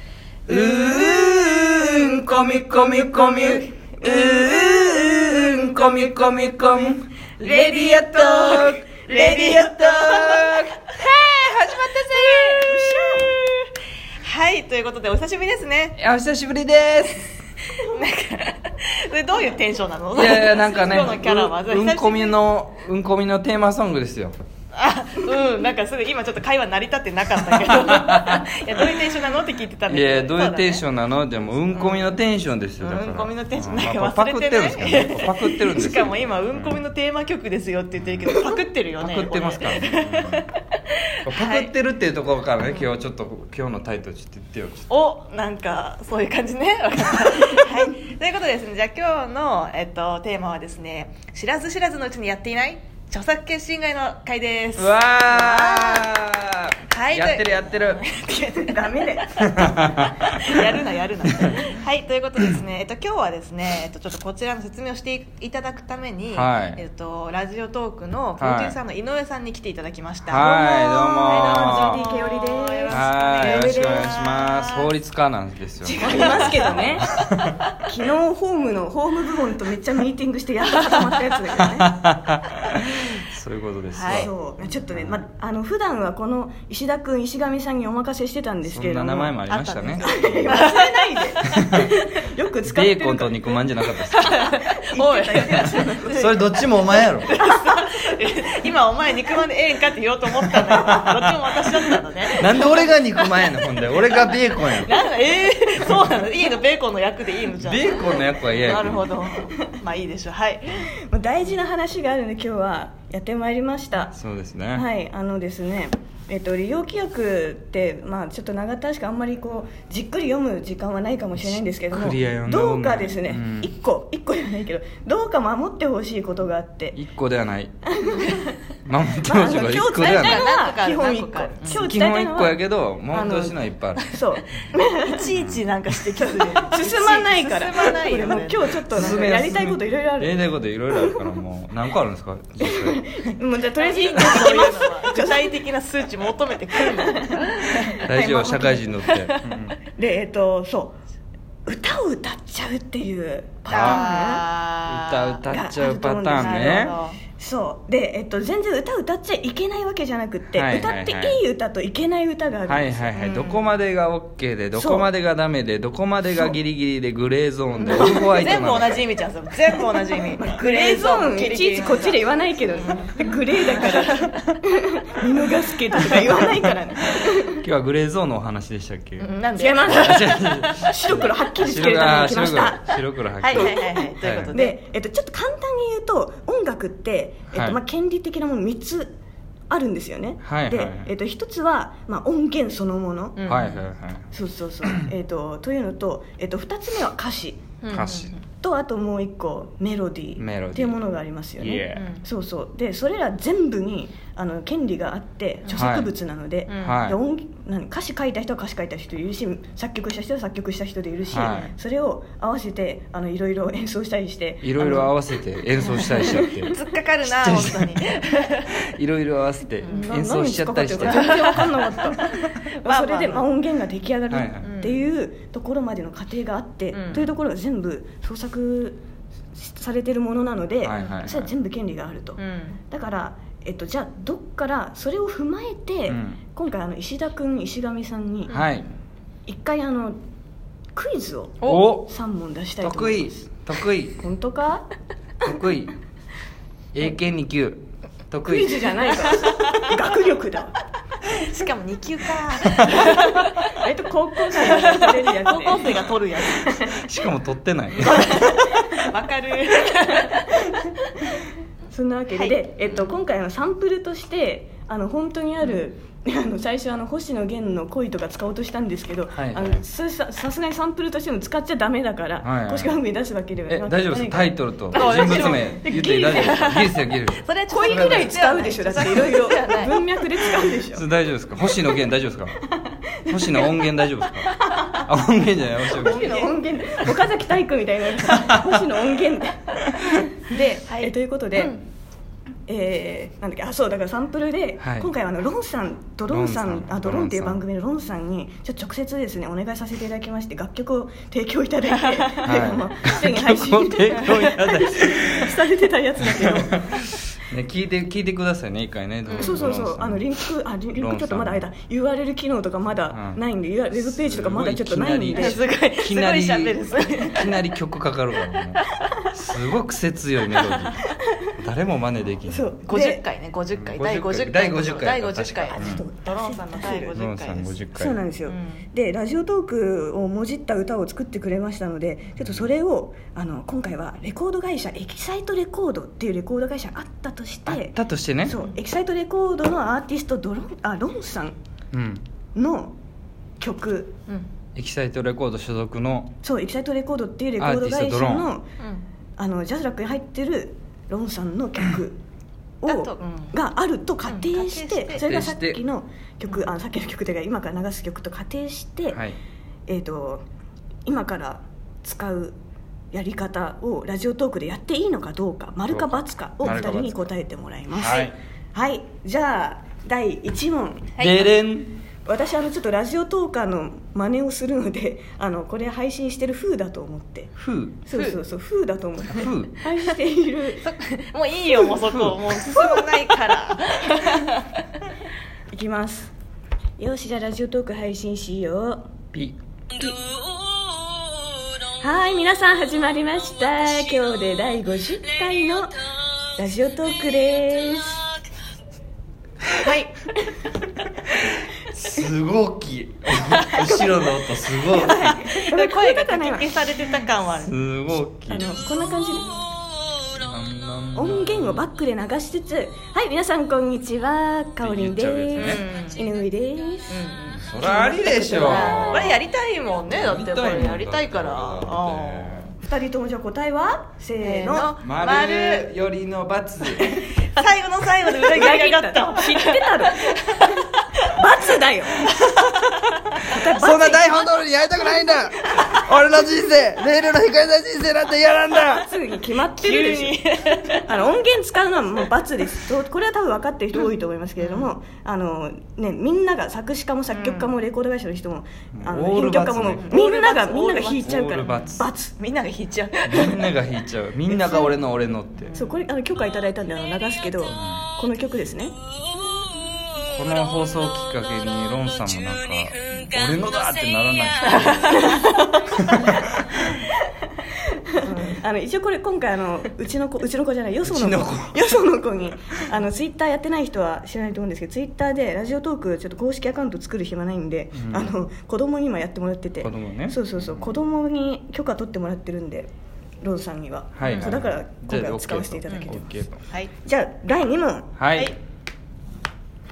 うーん、こみこみこみ、うーん、こみこみこみ、レディアトーク、レディアトーク。始まったぜはい、ということでお久しぶりですね。お久しぶりです。なんか、でどういうテンションなの いやいや、なんかね、今日のキャラは。うんうんこみの、うんこみのテーマソングですよ。あ、うん、なんかすぐ今ちょっと会話成り立ってなかったけど。 いや、どういうテンションなのって聞いてたんだいけど。や、どういうテンションョンなのでも、うんこみのテンションですよ。だからうんこみのテンションなんまあかパ忘クれっててるんですけどね ね。パクってるんですしよかも今、うんこみのテーマ曲ですよって言ってるけど、パクってるよパね。クってますからね。パクってるっていうところからね、今日ちょっと、今日のタイトルちょっと言ってよ。ちょっとおなんかそういう感じね わかったはいということでですねじゃあ今日の、えっと、テーマはですね知らず知らずのうちにやっていない著作権侵害の回ですうわあはいやってるやって る。ダ メで やるなやるな はいということでですね、えっと、今日はですね、えっと、ちょっとこちらの説明をしていただくために、はいえっと、ラジオトークのプロデューサーの井上さんに来ていただきました、はい、どうも。どうも JD けおりですはい、よろしくお願いします。お法律家なんですよ。ありますけど ね昨日ホームのホーム部門とめっちゃミーティングしてやっと固まったやつだ けどね そういうことですよ。はいそうちょっとね、ま、あの普段はこの石田君石上さんにお任せしてたんですそけれんどなも名前もありましたね。忘れないで よく使ってベるーコンと肉まんじゃなかったですおいか。それどっちもお前 やろ。 今お前肉まんでええんかって言おうと思ったんだけどどっちも私だったんだねなんで俺が肉まんやねん、ほんで。俺がベーコン やろ。なんだえー、そうなのいいのベーコンの役でいいのじゃんベーコンの役は嫌やなけるほどまあいいでしょうはいま大事な話があるので今日はやってまいりましたそうですね。はい、あのですね、えっと、利用規約って、まあ、ちょっと長田しかあんまりこうじっくり読む時間はないかもしれないんですけどじっもくりは読んだもどんうねかですね、うん一個一個じゃないけどどうか守ってほしいことがあって。一個では ない。守ってまあ、ほあしいのこと今日一個伝えではたないの。は基本何一個個か何今日基伝えた本一いのは個やけど、守ってほしいのはいっぱいある。そういちいちなんか指摘する 進まないから進まないよ、ね、もう今日ちょっとなんかやりたいこといろいろあやりるたいこといろいろあるからもう何個あるんです か実際もうじゃあとりあえずいいのそういうのは具体的な数値求めてくるの大丈夫社会人乗って、うんでえっとそう歌を歌っちゃうっていうパターンね歌あー歌っちゃうパターンねなるほそうで、えっと、全然歌歌っちゃいけないわけじゃなくって、はいはいはい歌っていい歌といけない歌があるんはでいすよ、はいはい、うんどこまでが OK でどそこうまどこまでがダメでどこまでがギリギリでグレーゾーンでオフホワどイト全部同なのじ意味じゃんそれ全部同じ意味グレーゾーンギリいギリちいちこっちで言わないけど、 グレーだから見逃すけどとか言わないからね今日はグレーゾーンのお話でしたっけ、うんなんで違います違う違う違う白黒はっきりつけるために来まし白た黒白黒はっきはいりはいはいはいということでで、えっと、ちょっと簡単に言うと音楽って、えっとはいまあ、権利的なもの3つあるんですよね、はいはいはいで、えっと、1つは、まあ、音源そのもの、うんはいはいはいそうそ うそう、えっと、というのと、えっと、2つ目は歌詞うん歌詞とあともう一個メロディメロディーーっていうものがありますよね、 Yeah うんそうそうでそれら全部にあの権利があって著作物なので,、うんはいで音何歌詞書いた人は歌詞書いた人いるし作曲した人は作曲した人でいるし、はいそれを合わせてあのいろいろ演奏したりしていろいろ合わせて演奏したりしちゃって突っかかるな本当に いろいろ合わせてあの演奏しちゃったりしてな 何に使うか全然わかんなかったまあまあそれで、まあ、音源が出来上がるってはいうところまでの過程があって、うんというところが全部創作されてるものなので、はいはいはいそれは全部権利があると、うんだから、えっと、じゃあどっからそれを踏まえて、うん今回あの石田君石上さんにはい一回あのクイズをお3問出したいと思得い意ます得意本当か得意英検2級得クイズ意じゃないから学 力だわしかも2級かえっと高校生がやってるやつ高で校生が取るやつしかも取ってないわかるそんなわけで,、はいでえっと、今回のサンプルとしてあの本当にある、 あの最初あの星野源の恋とか使おうとしたんですけど、はいあのさささすがにサンプルとしても使っちゃダメだから、はいはい公式番組に出すわけでは え大丈夫ですないタイルトルと人あ物名言って大丈夫ですかギリですよギリですそれは恋ぐらい使うでしょだっていろ いろ文脈で使うでしょそれ大丈夫ですか星野源大丈夫です か星野音源大丈夫ですかあ音源じゃない星野星源野音源岡崎体育みたいな星野音源で、はいえということで、うんえー、なんだっけあそうだからサンプルで、はい今回はあのロンさんドロンさんロンさんあドロンっていうドロンさん番組のロンさんにちょっと直接ですねお願いさせていただきまして楽曲を提供いただいて、はいでもうすでに配信楽曲を提供いただいてされてたやつだ けど。ね、聞いて聞いてくださいね一回ね、どそうそうそどうあのリンクあリンリンロンさクんちょっとまだあれだ URL 機能とかまだないんで、URL ウェブページとかまだちょっとないんでごいきなりいきなりすごい喋るんですねいきなり曲かかるからねすごく癖強いメロディー誰も真似できないそう50回ね50回第50回第50回第50回確かにうんドローンさんの第ノ50ンさ回んです50回そうなんですよ、うんでラジオトークをもじった歌を作ってくれましたのでちょっとそれをあの今回はレコード会社エキサイトレコードっていうレコード会社あったとしてあったとしてねそうエキサイトレコードのアーティストドロンあロンさんうん、の曲うんエキサイトレコード所属のそうエキサイトレコードっていうレコードアーテ会ィス社トドロのあのジャズラックに入ってるロンさんの曲をだとうんがあると仮定しうん仮定してててそれがさっきの曲あさっきの曲というか今から流す曲と仮定して、はいえー、と今から使うやり方をラジオトークでやっていいのかどうか丸か×かをお二人に答えてもらいますはい、はい、じゃあ第1問はいでれん私あのちょっとラジオトーカーの真似をするので あのこれ配信してる風だと思ってふうそうそうそう風だと思ってふう配信しているもういいよもうそこもう進まない からいきますよしじゃあラジオトーク配信しようピはい皆さん始まりました今日で第50回のラジオトークですはいすごき後ろの音すごき声がかき消されてた感はあるすごきあのこんな感じで音源をバックで流しつつはい皆さんこんにちはかおりんでって言っちゃうやつす、井上です、そりゃありでしょあれやりたいもんねだってこやりたいもんれやりたいからだってあ二人ともじゃあ答えはせーーせーのの丸よりの罰最後の最後で裏切りがかった知っ てたろ罰だよ そんな台本通りにやりたくないん だ俺の人生レールの低いな人生なんて嫌なんだ罰に決まってるでしょ あの音源使うのはもう罰ですそうこれは多分分かってる人多いと思いますけれども、あのね、みんなが作詞家も作曲家もレコード会社の人も、あのオール編曲家罰もねみんながオール罰みんなが弾いちゃうかオーらル罰みんなが引いちゃうみんなが引いちゃうみんなが俺の俺のってそうこれあの許可いただいたんであの流すけど、この曲ですねこの放送をきっかけにロンさんもなんか俺のだってならないあの一応これ今回あのうちの子うちの子じゃないよそのうち子の子よその子にあのツイッターやってない人は知らないと思うんですけどツイッターでラジオトークちょっと公式アカウント作る暇ないんで、うんあの子供に今やってもらってて子供ねそうそうそう子供に許可取ってもらってるんでロンさんには、はいはいそうだから今回は使わせていただけてますじゃあ OK とはいじゃあ第2問はい、はい